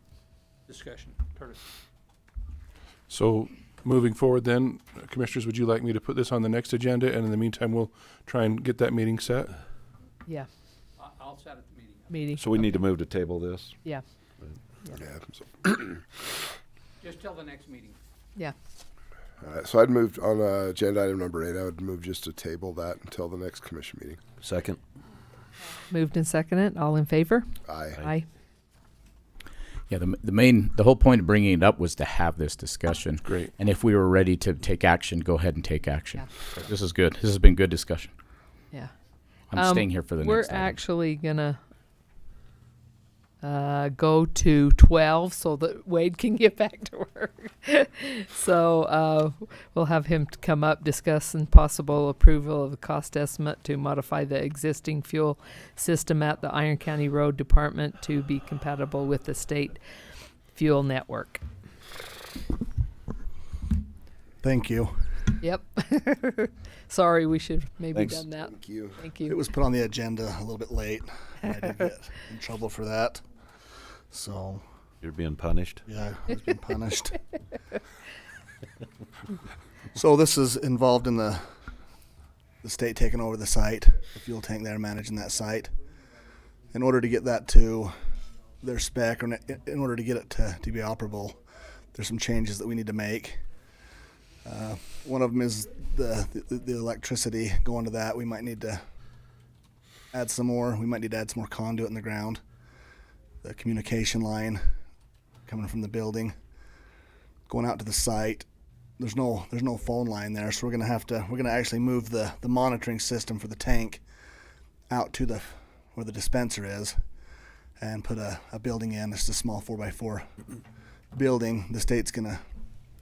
Discussion, Curtis. So moving forward then, uh, commissioners, would you like me to put this on the next agenda? And in the meantime, we'll try and get that meeting set? Yeah, I'll set at the meeting. meeting, So we need to move to table this? yeah, Yeah, so- Just till the next meeting. yeah. all right, so I'd moved on uh, agenda item number eight. I would move just to table that until the next commission meeting. Second. Moved and seconded, all in favor? Aye. Aye. Yeah, the, the main, the whole point of bringing it up was to have this discussion. Great. And if we were ready to take action, go ahead and take action. Yeah. This is good. This has been good discussion. Yeah. I'm Um, staying here for the We're next item. actually gonna uh, go to 12 so that Wade can get back to work. so uh, we'll have him t- come up, discuss and possible approval of a cost estimate to modify the existing fuel system at the Iron County Road Department to be compatible with the state fuel network. Thank you. Yep. Sorry, we should have maybe Thanks. done that. Thank you. Thank It you. was put on the agenda a little bit late. I did get in trouble for that. So, You're being punished. yeah, I've been punished. so this is involved in the the state taking over the site, the fuel tank there managing that site. In order to get that to their spec, or in- in order to get it to, to be operable, there's some changes that we need to make. Uh, one of them is the, the the electricity going to that. We might need to add some more. We might need to add some more conduit in the ground. The communication line coming from the building, going out to the site. There's no there's no phone line there, so we're gonna have to we're gonna actually move the the monitoring system for the tank out to the where the dispenser is, and put a, a building in. It's a small four by four building. The state's gonna